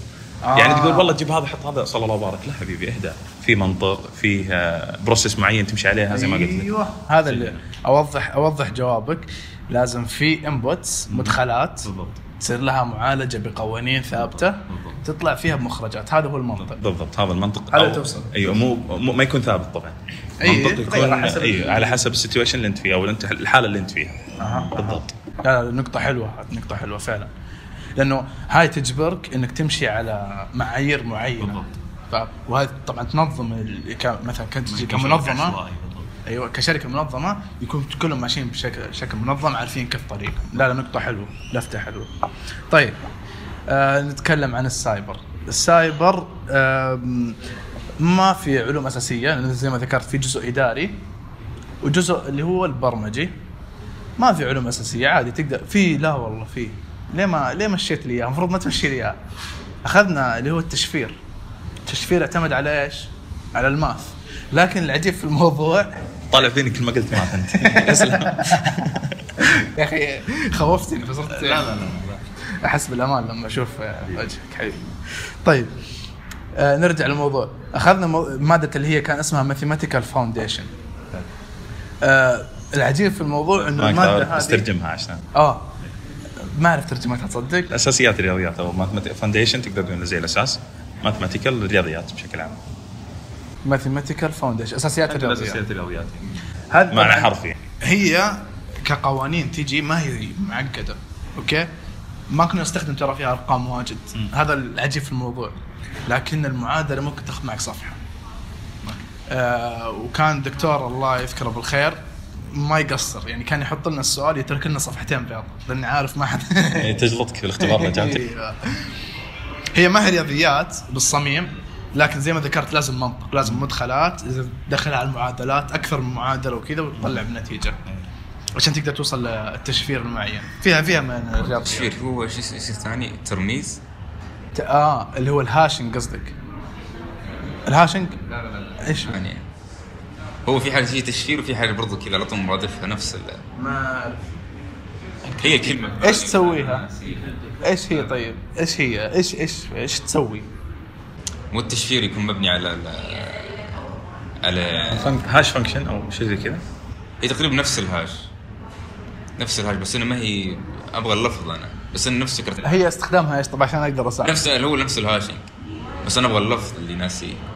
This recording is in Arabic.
آه. يعني تقول والله جيب هذا حط هذا. صلى الله وبارك. لا حبيبي اهدى. في منطق في آه، بروسيس معين تمشي عليها زي ما قلت لك. أيوه. هذا اللي أوضح أوضح جوابك. لازم في انبوتس مدخلات. بالضبط. تصير لها معالجة بقوانين ثابتة. تطلع فيها بمخرجات. هذا هو المنطق. بالضبط. هذا المنطق. هذا أو- توصل. أيوه مو, مو ما يكون ثابت طبعا. أي، منطق يتغير يكون على حسب ال- على حسب السيتويشن اللي أنت فيها أو أنت الحالة اللي أنت فيها. بالضبط. لا لا نقطة حلوة هذه نقطة حلوة فعلا. لأنه هاي تجبرك إنك تمشي على معايير معينة. بالضبط. ف... وهذه طبعا تنظم. مثلا كمنظمة. أيوه كشركة منظمة يكون كلهم ماشيين بشكل شكل منظم عارفين كيف طريق. لا لا نقطة حلوة لفتة حلوة. طيب آه نتكلم عن السايبر. السايبر آم، ما في علوم أساسية لأن زي ما ذكرت في جزء إداري وجزء اللي هو البرمجي. ما في علوم أساسية عادي تقدر. في لا والله في. ليه ما ليه مشيت لي اياه المفروض ما تمشي لي اياه أخذنا اللي هو التشفير. التشفير يعتمد على إيش؟ على الماث. لكن العجيب في الموضوع طالع فيني كل ما قلت مات أنت. يا أخي خوفتني فصرت. لا لا لا. أحس بالأمان لما أشوف وجهك حبيبي. طيب. نرجع للموضوع. أخذنا مو- مادة اللي هي كان اسمها ماثيماتيكال فاونديشن آه العجيب في الموضوع إنه ما المادة هذه أسترجمها عشان. آه ما أعرف ترجمتها تصدق؟ اساسيات الرياضيات أو فاونديشن تقدر تقول زي الأساس ماثماتيكال الرياضيات بشكل عام. ماثيماتيكال فاونديشن أساسيات الرياضيات. الرياضيات. هذا معنى حرفي. هي كقوانين تيجي ما هي معقدة أوكي؟ ما كنا نستخدم ترى فيها أرقام واجد. هذا العجيب في الموضوع. لكن المعادلة ممكن تاخذ معك صفحة. آه وكان دكتور الله يذكره بالخير ما يقصر. يعني كان يحط لنا السؤال يترك لنا صفحتين بيض لأني عارف ما حد. إيه، تجلطك في الاختبار رجعتك أيوة. هي ما هي رياضيات بالصميم لكن زي ما ذكرت لازم منطق لازم مدخلات. إذا دخلها على المعادلات أكثر من معادلة وكذا وتطلع بنتيجه عشان تقدر توصل للتشفير المعين. فيها فيها من الرياضيات. تشفير هو شيء شيء ثاني ترميز. آه اللي هو الهاشنج قصدك الهاشنج لا لا لا إيش يعني هو في حاجة فيه تشفير وفي حاجة برضو كذا على طول مرادفها نفس ال- ما هي كلمة إيش تسويها؟ إيش هي طيب؟ إيش هي؟ إيش إيش إيش تسوي؟ مو التشفير يكون مبني على ال- على هاش فانكشن أو شيء زي كذا هي تقريبا نفس الهاش نفس الحاجة بس إنه ما هي أبغى اللفظ أنا بس انه نفس فكرة هي استخدامها إيش؟ طب عشان أقدر أساعد. نفس هو نفس الهاشنج بس أنا أبغى اللفظ اللي ناسيه.